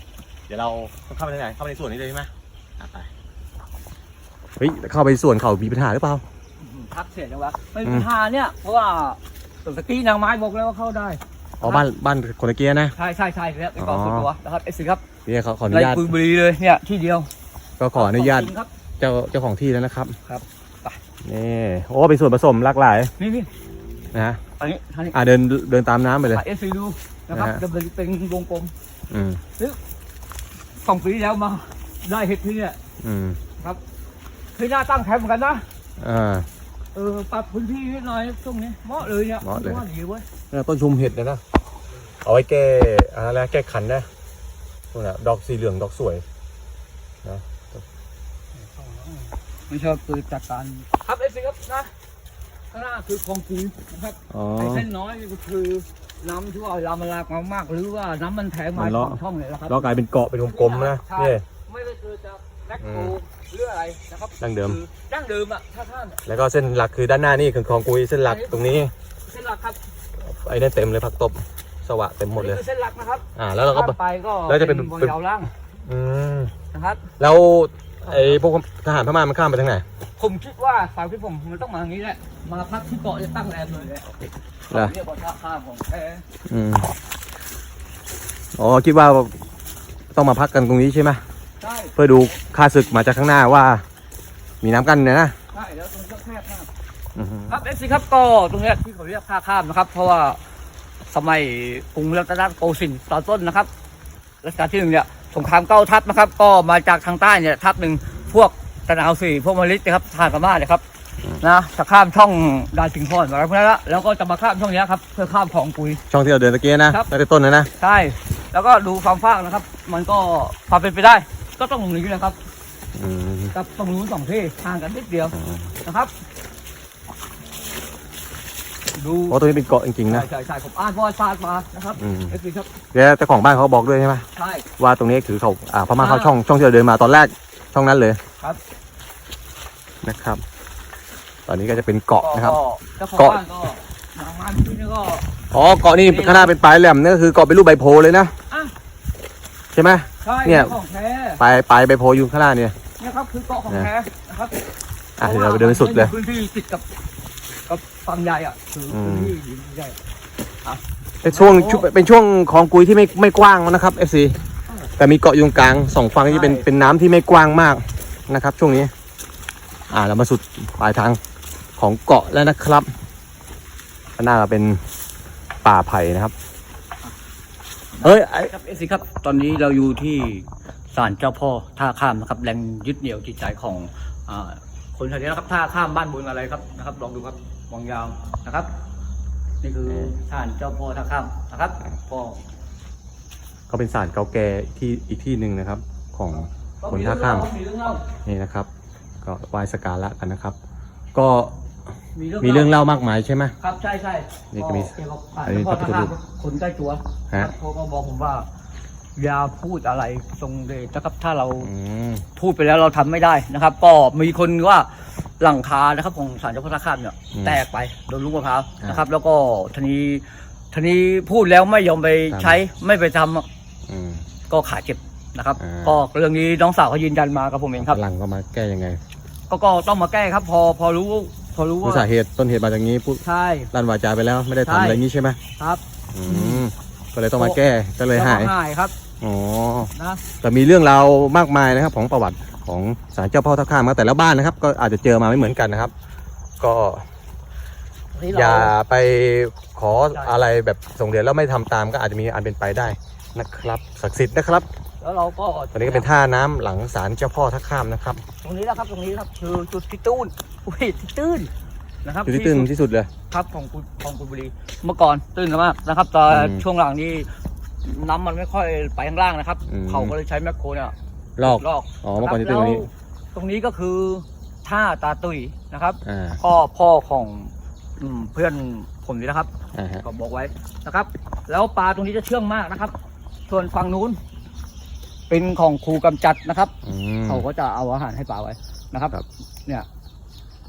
เดี๋ยวเราเข้าไปในไหนเข้าไปในส่วนนี้เลยใช่ไหมอะไปเฮ้ยเข้าไปส่วนเขามีปัญหาหรือเปล่า พักเสียจังวะไม่มีปัญหาเนี่ยเพราะว่าตะกี้นางไม้บอกแล้วว่าเข้าได้อ๋อบ้านบ้านคนตะเกียนะใช่ใช่ใช่เนี่ยเป็นเกาะอ๋อส่วนตัวนะครับเอซิครับเนี่ยเขาขออนุในญาตกุยบุรีเลยเนี่ยที่เดียว ก็ขออนุญาตขงจริงครับเจ้าเจ้าของที่แล้วนะครับครับไปนี่โอ้เป็นส่วนผสมหลากหลายนี่นี่นะฮะอันนี้อันนี้อะเดินเดินตามน้ำไปเลยเอซีดูนะครับนะฮะจะเป็นเป็นวงกลมอืมสองปีที่แล้วมาได้เห็ดที่เนี่ยอืมที่หน้าตั้งแคมป์เหมือนกันนะอ่า เออปรับพื้นที่นิดหน่อยช่วงนี้เหมาะเลยเนี่ยเหมาะเลย ว่าดีเว้ยเนี่ยต้นชุมเห็ดเนี่ยนะ เอาไว้แก้อะไรนะแก้ขันนะนู่นน่ะดอกสีเหลืองดอกสวย ไม่ชอบคือจากการครับเอซีครับนะข้างหน้าคือคลองปูนะครับอ๋อ ไอ้เส้นน้อยนี่ก็คือน้ำที่ว่าเรามันหลากมามากหรือว่าน้ำมันแทงมามันเลาะของช่องเนี่ยนะครับดอกกลายเป็นเกาะเป็นวงกลมนะใช่นี่ไม่ได้เกิดจาก แบ็คโฮอืมหรืออะไรนะครับดั้งเดิม คือดั้งเดิมอะถ้าท่านแล้วก็เส้นหลักคือด้านหน้านี่คือคลองกุยเส้นหลักตรงนี้ เส้นหลักครับไอ้นั่นเต็มเลยผักตบสวะเต็มหมดเลยนี่คือเส้นหลักนะครับอ่า แล้วเราก็ ข้ามไปก็แล้วจะเป็นบนยาวล่างอืมนะครับ แล้วไอ้พวกทหารพม่ามันข้ามไปทางไหน ผมคิดว่าสาวที่ผมมันต้องมาอย่างนี้แหละมาพักที่เกาะจะตั้งแรมเลยแหละเหรอ เรียกว่าท่าข้ามของแท้อืมอ๋อคิดว่าต้องมาพักกันตรงนี้ใช่ไหมใช่ เพื่อดูค่าศึกมาจากข้างหน้าว่า มีน้ำกันเนี่ยนะใช่แล้วตรงนี้ก็แคบมากอือฮึครับเอฟซีครับก็ตรงเนี้ยที่เขาเรียกท่าข้ามนะครับ เพราะว่าสมัยกรุงรัตนโกสินทร์ตอนต้นนะครับรัชกาลที่หนึ่งเนี่ยสงครามเก้าทัพนะครับ ก็มาจากทางใต้เนี่ยทัพหนึ่งพวกตะนาวสี่พวกมาลิสนะครับทหารพม่าเนี่ยครับนะจะข้ามช่องดานสิงห์พรมาแล้วพวกนั้นละแล้วก็จะมาข้ามช่องเนี้ยครับเพื่อข้ามของปุย ช่องที่เราเดินตะเกียนะครับ ตั้งแต่ต้นนะนะ ใช่ แล้วก็ดูความฟากนะครับ มันก็ความเป็นไปได้ ก็ต้องตรงนี้นะครับอืมกับตรงนู้นสองที่ห่างกันนิดเดียวนะครับ ดูเพราะตรงนี้เป็นเกาะจริงๆนะ ใช่ใช่ใช่ผมอ่านประวัติศาสตร์มานะครับอืม เอฟซีครับแล้วเจ้าของบ้านเขาบอกด้วยใช่ไหมใช่ ว่าตรงนี้คือเขาอ่าพม่าเข้าอ่า ช่องช่องที่เราเดินมาตอนแรกช่องนั้นเลยครับนะครับ ตอนนี้ก็จะเป็นเกาะนะครับ ก็เจ้าของเกาะบ้านก็ทางบ้านที่นี่ก็ อ๋อเกาะนี่ข้างหน้าเป็นปลายแหลมนั่นก็คือเกาะเป็นรูปใบโพเลยนะอะ ใช่ไหม ใช่เนี่ย ของแท้ปลายปลายใบโพอยู่ข้างหน้าเนี่ย เนี่ยครับคือเกาะของแท้นะครับอะเดี๋ยวเราไปเดินไปสุดเลย พื้นที่ติดกับกับฝั่งใหญ่อะคืออมพื้นที่ใหญ่เป็นช่วงชุเป็นช่วงของกุยที่ไม่ไม่กว้างนะครับ FC แต่มีเกาะอยู่ตรงกลางสองฝั่งที่เป็นใช่เป็นน้ำที่ไม่กว้างมากนะครับ ช่วงนี้ อ่าเรามาสุดปลายทางของเกาะแล้วนะครับข้างหน้าก็เป็นป่าไผ่นะครับ เฮ้ยไอ้ครับเอซีครับ ตอนนี้เราอยู่ที่ศาลเจ้าพ่อท่าข้ามนะครับ แรงยึดเหนี่ยวจิตใจของอ่าคนแถวนี้นะครับท่าข้ามบ้านบุญอะไรครับนะครับลองดูครับวังยาวนะครับ นี่คือศาลเจ้าพ่อท่าข้ามนะครับพ่อก็เป็นศาลเก่าแก่ที่อีกที่หนึ่งนะครับ ของคนท่าข้ามมีเรื่องเล่านี่นะครับ ก็ไหว้สกการะกันนะครับ ก็ มีเรื่องมีเรื่องเล่ามากมายใช่ไหม ครับใช่ใช่นี่ก็มีเกี่ยวกับอันนี้ศาลเจ้าพ่อท่าข้ามพระพุทธรูป คนใกล้ตัวฮะเขาก็บอกผมว่า อย่าพูดอะไรทรงเดชนะครับ ถ้าเราอืม พูดไปแล้วเราทำไม่ได้นะครับ ก็มีคนว่าหลังคานะครับของศาลเจ้าพ่อท่าข้ามเนี่ย อืมแตกไปโดนลูกมะพร้าวอ่านนะครับ แล้วก็ทีนี้ทีนี้พูดแล้วไม่ยอมไปทำ ใช้ไม่ไปทำอะอืม ก็ขาเจ็บนะครับ อ่า ก็เรื่องนี้น้องสาวเขายืนยันมากับผมเองครับ หลังก็มาแก้ยังไง ก็ก็ต้องมาแก้ครับ พอพอรู้ พอรู้รู้ว่า สาเหตุต้นเหตุมาจากนี้พูดใช่ ลั่นวาจาไปแล้วไม่ได้ใช่ทำอะไรนี้ใช่ไหมครับอืมก็เลยต้องมาแก้ก็เลยหายแวก็หายครับอ๋อนะแต่มีเรื่องราวมากมายนะครับ ของประวัติของศาลเจ้าพ่อท่าข้ามมาแต่ละบ้านนะครับ ก็อาจจะเจอมาไม่เหมือนกันนะครับ ก็ที่อย่าเราไปขอใช่อะไรแบบส่งเดชแล้วไม่ทำตามก็อาจจะมีอันเป็นไปได้นะครับศักดิ์สิทธิ์นะครับ แล้วเราก็ตอนนี้ก็เป็นท่าน้ำหลังศาลเจ้าพ่อท่าข้ามนะครับ ตรงนี้นะครับตรงนี้ครับคือจุดที่ตื้นอุ้ยที่ตื้นนะครับจุดที่ตื้นสุดที่สุดเลย ครับของกุของกุยบุรี เมื่อก่อนตื้นมากนะครับแต่อืมช่วงหลังนี้น้ำมันไม่ค่อยไปข้างล่างนะครับ อืม เขาก็เลยใช้แมคโครเนี่ยลอก ลอกอ๋อเมื่อก่อนจะตื้นกว่านี้ แล้วตรงนี้ก็คือท่าตาตุยนะครับ อ่าพ่อพ่อของอืมเพื่อนผมนี่นะครับ อ่าฮะ ก็บอกไว้นะครับ แล้วปลาตรงนี้จะเชื่องมากนะครับ ส่วนฝั่งนู้น เป็นของครูกำจัดนะครับ อืม เขาก็จะเอาอาหารให้ปลาไว้นะครับ ครับ เนี่ย